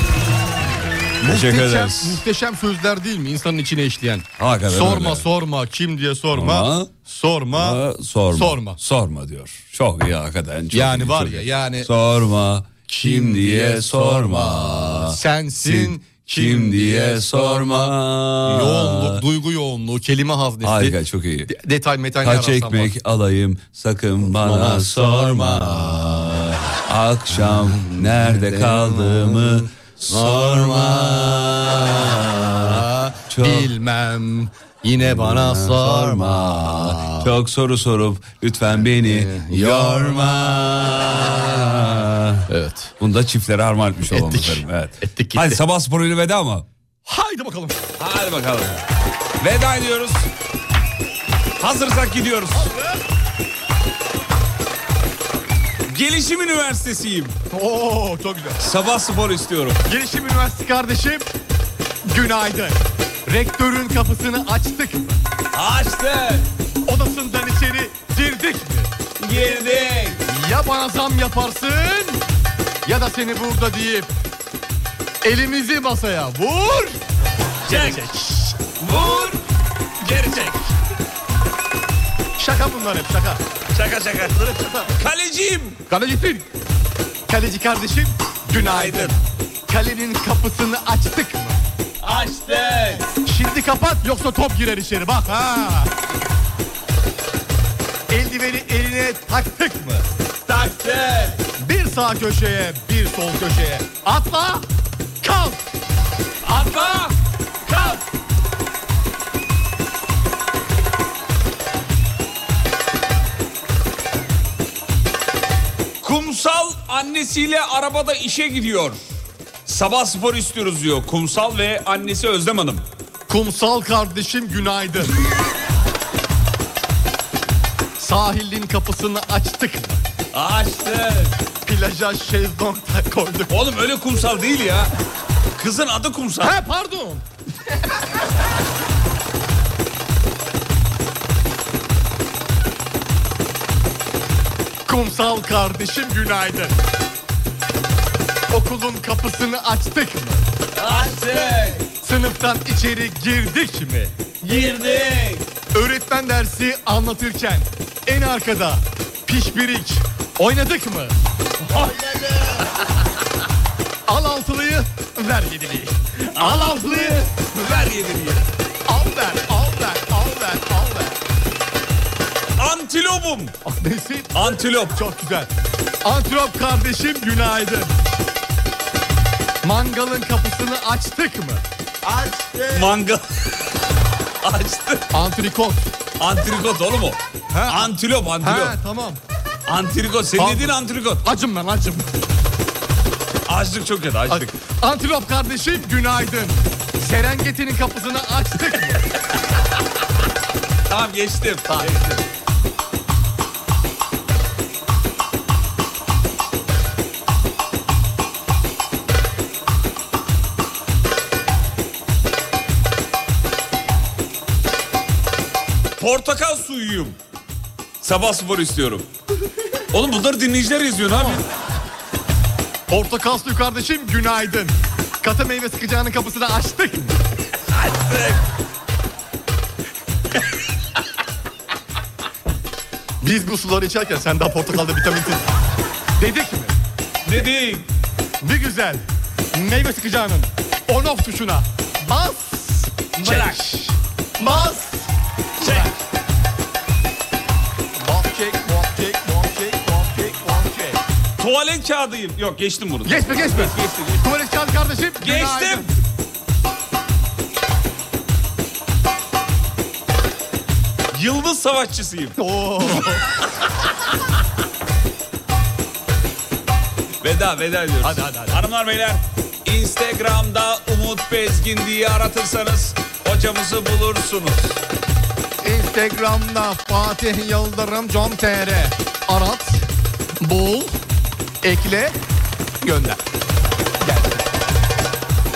Teşekkür Muhteşem, ederiz. muhteşem sözler değil mi insanın içine işleyen? Hakikaten sorma öyle. sorma kim diye sorma. Ama- sorma. Ha, sorma. Sorma. Sorma diyor. Çok iyi hakikaten. çok Yani iyi, var çok ya, iyi. yani- Sorma kim diye diye sorma. Sensin kim diye sorma. Yoğunluk, duygu yoğunluğu, kelime haznesi. Harika çok iyi. de- detay metal Kaç ekmek alayım sakın bana Bana sorma. Akşam nerede kaldığımı sorma. Çok- Bilmem yine bana sorma. Çok soru sorup lütfen beni yorma. Evet. Bunda çiftlere armağan etmiş olalım efendim. Evet. Ettik gitti. Hadi sabah sporuyla veda mı? Haydi bakalım. Hadi bakalım. Veda ediyoruz. Hazırsak gidiyoruz. Gelişim Üniversitesi'yim. Oo çok güzel. Sabah spor istiyorum. Gelişim Üniversitesi kardeşim günaydın. Rektörün kapısını açtık mı? Açtık. Odasından içeri girdik mi? Girdik. Ya bana zam yaparsın ya da seni burada deyip elimizi masaya vur. Geri çek. Vur. Geri çek. Şaka bunlar hep şaka. Şaka şaka. Kaleciyim. Kalecisin. Kaleci kardeşim günaydın. Kalenin kapısını açtık mı? Açtık. Şimdi kapat yoksa top girer içeri bak ha. Eldiveni eline taktık mı? Taktık. Bir sağ köşeye bir sol köşeye. Atla kalk. Atla kalk. Kumsal annesiyle arabada işe gidiyor. Sabah spor istiyoruz diyor. Kumsal ve annesi Özlem Hanım. Kumsal kardeşim günaydın. Sahilin kapısını açtık mı? Açtık. Plaja şezlong da koyduk. Oğlum öyle kumsal değil ya. Kızın adı kumsal. He pardon. Kumsal kardeşim günaydın. Okulun kapısını açtık mı? Açtık. Sınıftan içeri girdik mi? Girdik. Öğretmen dersi anlatırken en arkada pişbirik oynadık mı? Al altılıyı, ver yediliyi. Al altılıyı, ver yediliyi. Al ver, al ver, al ver, al ver. Antilopum. Nesin? Antilop. Ah, Çok güzel. Antilop kardeşim günaydın. Mangalın kapısını açtık mı? Açtık. Mangal. Açtık. Antrikot. Antrikot oğlum o. Antilop, antilop. He tamam. Antrikot. Senin Pardon. dediğin antrikot. Acım ben acım. Açlık çok kötü açlık. Antilop kardeşim günaydın. Serengeti'nin kapısını açtık mı? Tamam geçtim. Geçtim. Portakal suyuyum. Sabah spor istiyorum. Oğlum bunları dinleyiciler izliyor ne yapayım? Portakal suyu kardeşim günaydın. Katı meyve sıkacağının kapısını açtık mı? Açtık. Biz bu suları içerken sen daha portakalda vitamin tut. Dedik mi? Dedik. Bir güzel. Meyve sıkacağının on off tuşuna bas. Çelak. Bas. Çek. Bas çek, bas çek, bas çek, bas çek, bas çek. Tuvalet kağıdıyım. Yok geçtim bunu. Geçme geçme. Tuvalet kağıdı kardeşim. Geçtim. Yıldız savaşçısıyım. veda veda ediyoruz. Hadi hadi hadi. Hanımlar beyler Instagram'da Umut Bezgin diye aratırsanız hocamızı bulursunuz. Instagram'da Fatih Yıldırım Con.tr Arat, bul, ekle, gönder.